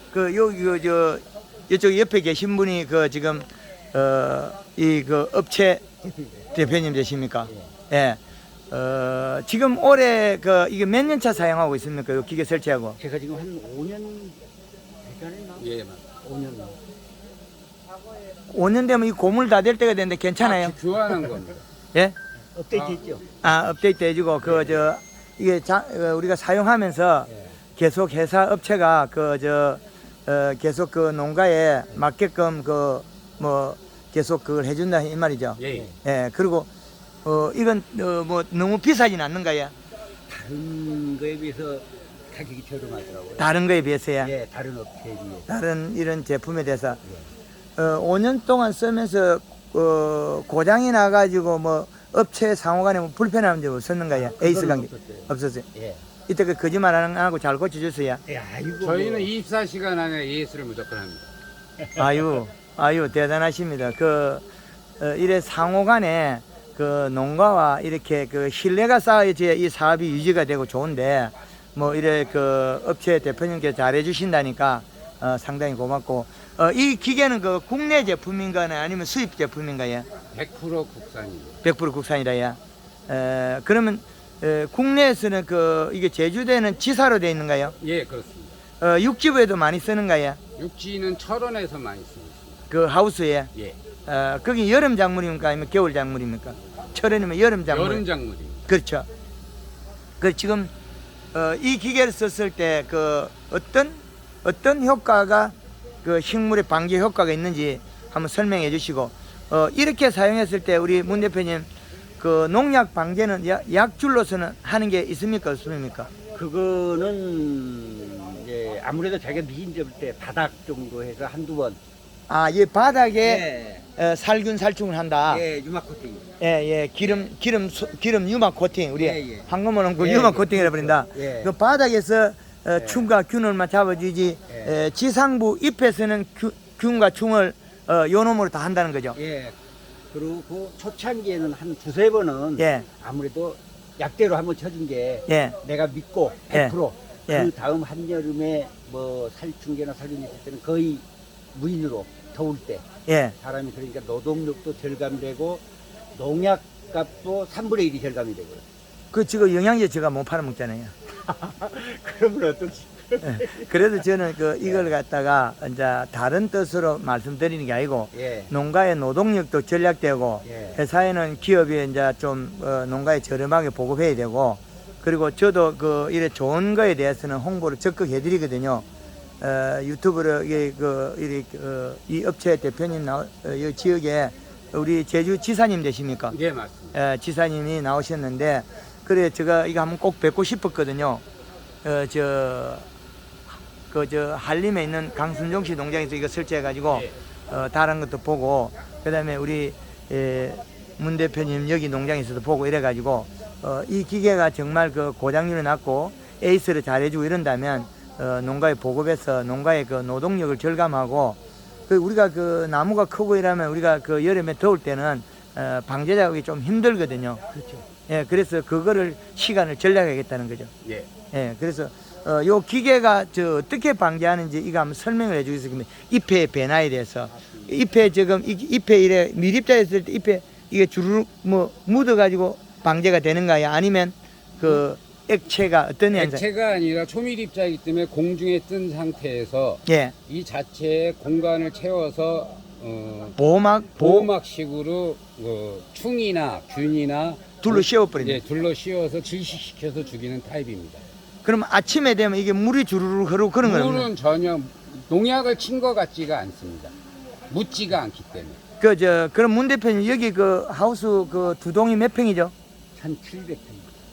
그 여기 그저 이쪽 옆에 계신 분이 그 지금 어 이 그 업체 대표님 되십니까? 예. 어 지금 올해 그 이게 몇 년 차 사용하고 있습니까? 이 기계 설치하고. 제가 지금 한 5년 되잖아요. 예, 맞 5년. 5년 되면 이 고물 다 될 때가 되는데 괜찮아요? 교환한 겁니다. 예? 업데이트 했죠? 아 업데이트 해주고 그 저 이게 자, 어, 우리가 사용하면서 예. 계속 회사 업체가 그 저 어, 계속 그 농가에 맞게끔 그 뭐 계속 그걸 해준다 이 말이죠. 예, 예. 예 그리고 어 이건 어, 뭐 너무 비싸진 않는가요? 다른 거에 비해서 가격이 저렴하더라고요. 다른 거에 비해서야 예, 다른 업체에 비해. 다른 이런 제품에 대해서 어 5년 동안 쓰면서 어 고장이 나가지고 뭐 업체 상호간에 뭐 불편한 점 없었는가요? 에이스 그건 관계 없었어요. 없었어요. 예. 이때 그 거짓말 안 하고 잘 고쳐줬어요. 예, 아이고. 저희는 24시간 안에 예수를 무조건 합니다. 아유, 아유, 대단하십니다. 그, 어, 이래 상호간에 그 농가와 이렇게 그 신뢰가 쌓여져야 이 사업이 유지가 되고 좋은데, 뭐 이래 그 업체 대표님께서 잘해 주신다니까, 어, 상당히 고맙고, 어, 이 기계는 그 국내 제품인가요? 아니면 수입 제품인가요? 100% 국산입니다. 100% 국산이라야. 에, 그러면, 에, 국내에서는 그, 이게 제주도에는 지사로 돼 있는가요? 예, 그렇습니다. 어, 육지부에도 많이 쓰는가요? 육지는 철원에서 많이 씁니다. 그 하우스에? 예. 어, 거기 여름 작물입니까? 아니면 겨울 작물입니까? 철원이면 여름 작물. 여름 작물입니다. 그렇죠. 그 지금 어, 이 기계를 썼을 때 그 어떤 어떤 효과가 그 식물의 방제 효과가 있는지 한번 설명해 주시고 어, 이렇게 사용했을 때 우리 문 대표님 그 농약 방제는 약, 약줄로서는 하는 게 있습니까 없습니까? 그거는 이제 아무래도 자기가 미인 접을 때 바닥 정도 해서 한두 번. 아, 이 바닥에 예. 어, 살균 살충을 한다. 예, 유막 코팅. 예, 예, 기름, 기름, 소- 기름 유막 코팅. 우리 예, 예. 한국어는 그 예, 유막 예, 코팅이라. 버린다. 예. 그 바닥에서 어, 예. 충과 균을만 잡아주지, 예. 에, 지상부 잎에서는 균, 균과 충을 어, 요놈으로 다 한다는 거죠. 예. 그리고 그 초창기에는 한 두세 번은 예, 아무래도 약대로 한번 쳐준 게 예, 내가 믿고 예. 100% 예. 그 다음 한여름에 뭐 살충제나 있을 때는 거의 무인으로 더울 때 예. 사람이 그러니까 노동력도 절감되고 농약 값도 3분의 1이 절감이 되고요. 그 지금 영양제 제가 못 팔아먹잖아요. 그러면 어떻게? 예. 그래도 저는 그 이걸 갖다가 이제 다른 뜻으로 말씀드리는 게 아니고 예. 농가의 노동력도 전략되고 예. 회사에는 기업이 이제 좀 어, 농가에 저렴하게 보급해야 되고 그리고 저도 그 이래 좋은 거에 대해서는 홍보를 적극 해드리거든요. 어, 유튜브로 이게 그 이리 어, 이 업체 대표님 나 어, 이 지역에 우리 제주 지사님 되십니까? 예, 맞습니다. 에, 지사님이 나오셨는데 그래 제가 이거 한번 꼭 뵙고 싶었거든요. 어, 저, 그, 저, 한림에 있는 강순종 씨 농장에서 이거 설치해가지고, 예. 어, 다른 것도 보고, 그 다음에 우리, 에, 문 대표님 여기 농장에서도 보고 이래가지고, 어, 이 기계가 정말 그 고장률이 낮고, 에이스를 잘해주고 이런다면, 어, 농가에 보급해서 농가의 그 노동력을 절감하고, 그 우리가 그 나무가 크고 이러면 우리가 그 여름에 더울 때는, 어, 방제 작업이 좀 힘들거든요. 그렇죠. 예, 그래서 그거를 시간을 절약하겠다는 거죠. 예. 예, 그래서 어, 요 기계가 저 어떻게 방지하는지 이거 한번 설명을 해주겠습니다. 잎의 변화에 대해서 잎에 지금 이- 잎에 이래 있을 때 잎에 이게 주르륵 뭐 묻어가지고 방제가 되는가요? 아니면 그 액체가 어떤 현상? 액체가 아니라 초밀입자이기 때문에 공중에 뜬 상태에서 예, 이 자체의 공간을 채워서 어, 보호막 보호 보호막식으로 어, 충이나 균이나 둘로 씌워버린다. 예, 둘러 씌워서 질식시켜서 죽이는 타입입니다. 그럼 아침에 되면 이게 물이 주르륵 흐르고 그런 거는 물은 전혀 농약을 친 것 같지가 않습니다. 묻지가 않기 때문에. 그 저 그럼 문 대표님 여기 그 하우스 그 두 동이 몇 평이죠? 1,700평.